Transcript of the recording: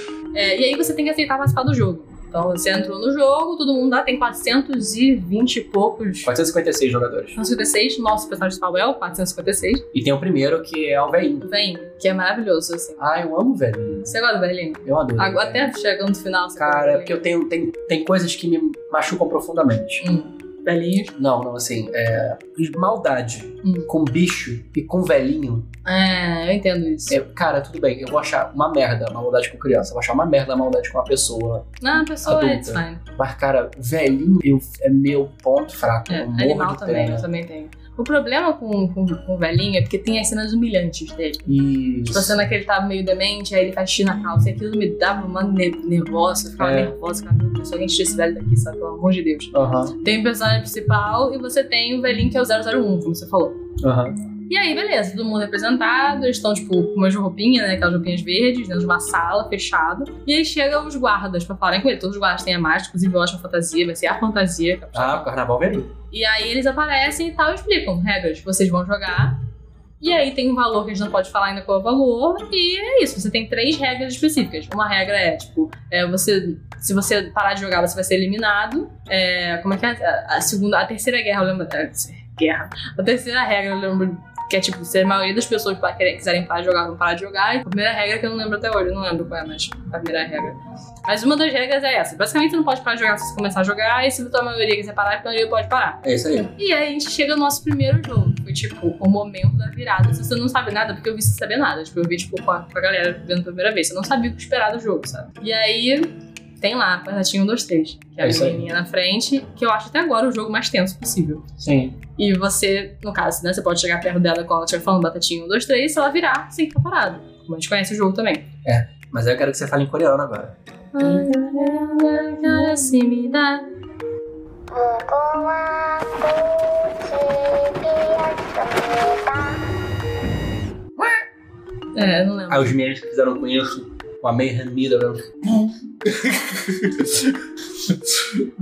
É, e aí você tem que aceitar participar do jogo. Então você entrou no jogo, todo mundo lá tem 420 e poucos. 456 jogadores. 456, nosso personagem principal é o 456. E tem o primeiro que é o velhinho. Vem, que é maravilhoso, assim. Ah, eu amo o velhinho. Você gosta do Berlim? Eu adoro. Agora, o velhinho. até chegando no final, você Cara, é gosta porque do eu tenho. Tem, tem coisas que me machucam profundamente. Berlim? Berlim. Não, não, assim. É, maldade Hum. com bicho e com velhinho É, eu entendo isso. É, cara, tudo bem, eu vou achar uma merda a maldade com criança, eu vou achar uma merda a maldade com uma pessoa. Não, a pessoa Adulta. é it's fine. Mas, cara, velhinho eu- é meu ponto fraco. É, eu morro animal de também, eu pena. também tenho. O problema com, com, com o velhinho é porque tem as cenas humilhantes dele. E. Tipo, a cena que ele tá meio demente, aí ele faz xixi na calça, e aquilo me dava uma ne nervosa, eu ficava É. nervosa, ficava, meu Deus, se alguém tira esse velho daqui, sabe, pelo amor de Deus. Aham, Tem o personagem principal e você tem o velhinho que é o 001, como você falou. aham. E aí, beleza, todo mundo representado, eles estão, tipo, com umas roupinhas, né? Aquelas roupinhas verdes, dentro de uma sala fechada. E aí chegam os guardas pra falarem com ele. Todos os guardas têm a máscara, inclusive eu acho uma fantasia, vai ser a fantasia. Ah, o carnaval velhinho. E aí eles aparecem e tal, e explicam regras, vocês vão jogar. E aí tem um valor que a gente não pode falar ainda qual é o valor. E é isso, você tem três regras específicas. Uma regra é, tipo, é, você. Se você parar de jogar, você vai ser eliminado. É, como é que é? A, a segunda. A terceira guerra, eu lembro. é, Guerra. A terceira regra, eu lembro. Que é tipo, se a maioria das pessoas que pa- querem- quiserem parar de jogar, vão parar de jogar. E a primeira regra que eu não lembro até hoje, eu não lembro qual é, mas a primeira regra. Mas uma das regras é essa. Basicamente, você não pode parar de jogar se você começar a jogar. E se a tua maioria quiser parar, a maioria pode parar. É isso aí. E aí a gente chega no nosso primeiro jogo. Foi tipo o momento da virada. Se você não sabe nada, porque eu vi sem saber nada. Tipo, eu vi tipo, com, a, com a galera vendo pela primeira vez. Você não sabia o que esperar do jogo, sabe? E aí tem lá, Patatinho 1, 2, 3. Que é É a isso aí. menininha na frente, que eu acho até agora o jogo mais tenso possível. Sim. E você, no caso, né? Você pode chegar perto dela quando ela estiver falando batatinha 1, 2, 3, se ela virar, sem ficar parado. Como a gente conhece o jogo também. Mas aí eu quero que você fale em coreano agora. É, eu não lembro. Ah, os memes que fizeram com isso. O Amei Ramira.